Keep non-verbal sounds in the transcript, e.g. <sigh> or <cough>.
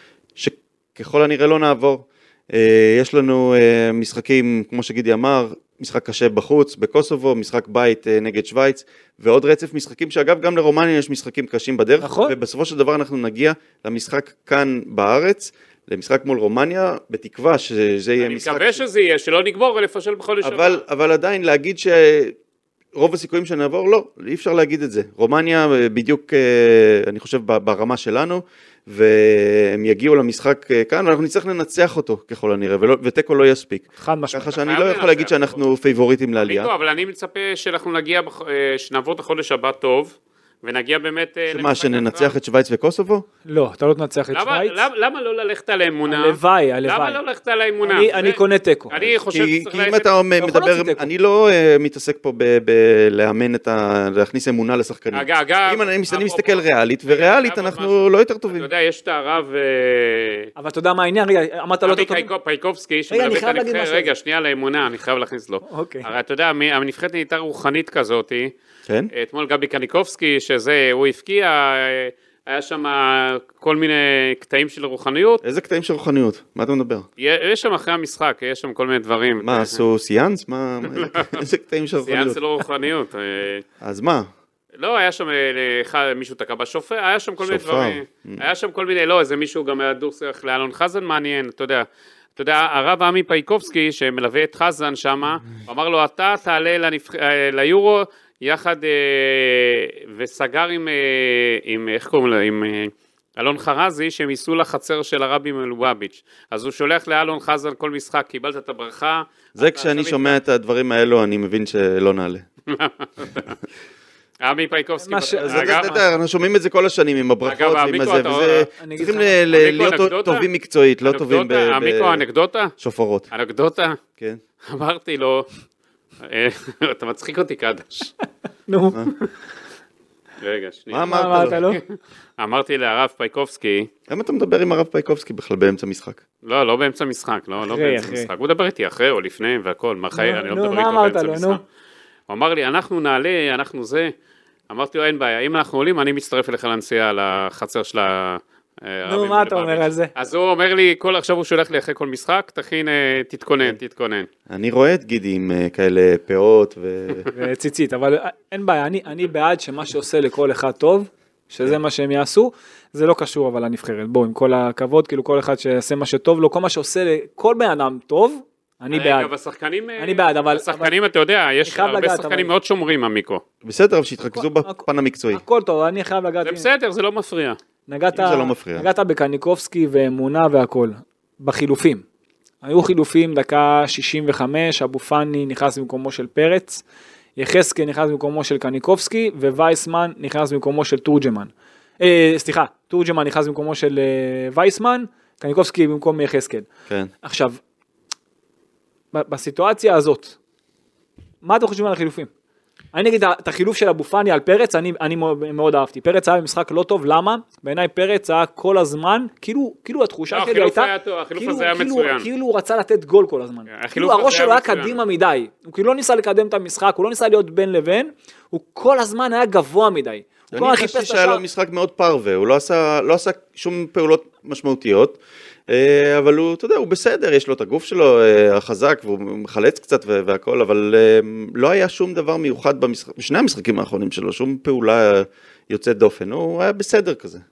שככל הנראה לא נעבור. אה, יש לנו אה, משחקים, כמו שגידי אמר, משחק קשה בחוץ, בקוסובו, משחק בית אה, נגד שווייץ, ועוד רצף משחקים, שאגב, גם לרומניה יש משחקים קשים בדרך. נכון. ובסופו של דבר אנחנו נגיע למשחק כאן בארץ, למשחק מול רומניה, בתקווה שזה יהיה אני משחק... מקווה שזה יהיה, שלא נגמור ונפשל בחודש הבא. אבל, אבל עדיין להגיד שרוב הסיכויים שנעבור, לא, אי אפשר להגיד את זה. רומניה אה, בדיוק, אה, אני חושב, ב- ברמה שלנו, והם יגיעו למשחק אה, כאן, ואנחנו נצטרך לנצח אותו ככל הנראה, ולא- ותיקו לא יספיק. חד משמעית. ככה שאני חייב לא לנצח יכול להגיד אותו. שאנחנו פייבוריטים לעלייה. לא, אבל אני מצפה שאנחנו נגיע, בח- אה, שנעבור את החודש הבא טוב, ונגיע באמת... אה, מה, למשחק שננצח ההכרעה. את שווייץ וקוסובו? לא, אתה לא תנצח את למה- שווייץ. למה- למה לא ללכת על האמונה? הלוואי, למה הלוואי. לא ללכת על האמונה? אני- זה- אני קונה תיקו. אני חושב כי, שצריך כי אם ללכת... אתה אומר- יכול מדבר, להוציא תיקו. אני לא אה, מתעסק פה בלאמן את ה... להכניס אמונה לשחקנים. אגב, אגב, אם אני אני אפרופו- מסתכל ריאלית, אגב, וריאלית עוד אנחנו משהו. לא יותר אתה טובים. יודע, יש את הרב... אה, אבל אתה יודע מה העניין? רגע, אמרת לא אבי טוב. קייקו- פייקובסקי, אני שמלווה את חייב להגיד הנבחרת, משהו על רגע, זה. שנייה לאמונה, אני חייב להכניס לו. אוקיי. הרי אתה יודע, מי- הנבחרת נהייתה רוחנית כזאתי, כן? אתמול גבי קניקובסקי, שזה, הוא הבקיע, אה, היה שם כל מיני קטעים של רוחניות, איזה קטעים של רוחניות? מה אתה מדבר? יש שם אחרי המשחק, יש שם כל מיני דברים. מה, עשו סיאנס? מה, מה- <laughs> איזה קטעים של אה, סיאנס רוחניות? זה לא רוחניות. אה, אז מה? לא, היה שם אה, אחד, מישהו תקע בשופר, היה שם כל מיני שופר. דברים. היה שם כל מיני, לא, איזה מישהו גם היה דו-שיח לאלון חזן מעניין, אתה יודע. אתה יודע, הרב עמי פייקובסקי, שמלווה את חזן שמה, הוא אמר לו, אתה תעלה לנבח... אה, ליורו יחד, אה, וסגר עם, אה, עם, איך קוראים לו, עם אה, אלון חרזי, שהם ייסעו לחצר של הרבי מלובביץ'. אז הוא שולח לאלון חזן כל משחק, קיבלת את הברכה. זה אתה כשאני עכשיו אה, שומע את הדברים האלו, אני מבין שלא נעלה. עמי פייקובסקי. מה ש- אז אגב, אתה יודע, אנחנו שומעים את זה כל השנים עם אגב, הברכות ועם המיקרו, הזה, אתה- אה, וזה... אני אגיד צריכים לך- ל- ל- המיקרו, להיות אנקדוטה? טובים מקצועית, לא אנקדוטה, אה, טובים ב- ב- עמיקו, אנקדוטה? שופרות. אנקדוטה? כן. אמרתי לו, אה, <laughs> אתה מצחיק אותי <laughs> קדש. נו, אה, רגע, מה שנייה. מה אמרת לא. אמרת לו? לא- לו? אמרתי לרב פייקובסקי, למה אתה מדבר עם הרב פייקובסקי בכלל באמצע משחק? לא, לא באמצע משחק, לא, לא אחרי, באמצע אחרי. משחק. הוא מדבר איתי אחרי או לפני והכל, מה חיי, נו, אני לא נו, מדבר מה איתו אמרת באמצע לו, משחק. נו? הוא אמר לי, אנחנו נעלה, אנחנו זה. אמרתי לו, אין בעיה, אם אנחנו עולים, אני מצטרף אליך לנסיעה לחצר של ה... אה, נו, הרבי מה אתה מלובביץ'." אומר על זה? אז הוא אומר לי, כל- עכשיו הוא שולח לי אחרי כל משחק, תכין, אה, תתכונן, כן. תתכונן. אני רואה את גידי עם אה, כאלה פאות ו... <laughs> וציצית, אבל אין בעיה, אני, אני בעד שמה שעושה לכל אחד טוב, שזה מה שהם יעשו, זה לא קשור אבל לנבחרת, בואו, עם כל הכבוד, כאילו כל אחד שיעשה מה שטוב לו, כל מה שעושה לכל בן אדם טוב, אני בעד. אגב, השחקנים... אה, אני בעד, אבל- השחקנים, אתה יודע, יש חייב הרבה לגעת, שחקנים אבל- מאוד שומרים, המיקרו. בסדר, אבל שיתרכזו הכל- בפן המקצועי. הכל טוב, אני חייב לגעת, זה הנה, בסדר, זה לא מפריע. נגעת, אם זה לא מפריע. נגעת בקניקובסקי ואמונה והכל, בחילופים. היו חילופים, דקה 65, אבו פאני נכנס במקומו של פרץ, יחזקאל נכנס במקומו של קניקובסקי, ווייסמן נכנס במקומו של תורג'מן. אה, סליחה, תורג'מן נכנס במקומו של אה, וייסמן, קניקובסקי במקום יחזקאל. כן. עכשיו, ב- בסיטואציה הזאת, מה אתם חושבים על החילופים? אני נגיד את החילוף של אבו פאני על פרץ, אני, אני מאוד- מאוד אהבתי. פרץ היה במשחק לא טוב, למה? בעיניי פרץ היה כל הזמן, כאילו, כאילו התחושה לא, שלי החילוף הייתה, היה טוב, החילוף כאילו, הזה היה כאילו, מצוין. כן, כאילו הוא רצה לתת גול כל הזמן. החילוף כאילו הזה הראש היה שלו היה מצוין. קדימה מדי, הוא כאילו לא ניסה לקדם את המשחק, הוא לא ניסה להיות בין לבין, הוא כל הזמן היה גבוה מדי. הוא כל אני הזמן חשבתי חיפש את שהיה השער. לו משחק מאוד פרווה, הוא לא עשה, לא עשה שום פעולות משמעותיות, אה, אבל הוא, אתה יודע, הוא בסדר, יש לו את הגוף שלו אה, החזק, והוא מחלץ קצת ו- והכל, אבל אה, לא היה שום דבר מיוחד במשחק, בשני המשחקים האחרונים שלו, שום פעולה יוצאת דופן, הוא היה בסדר כזה.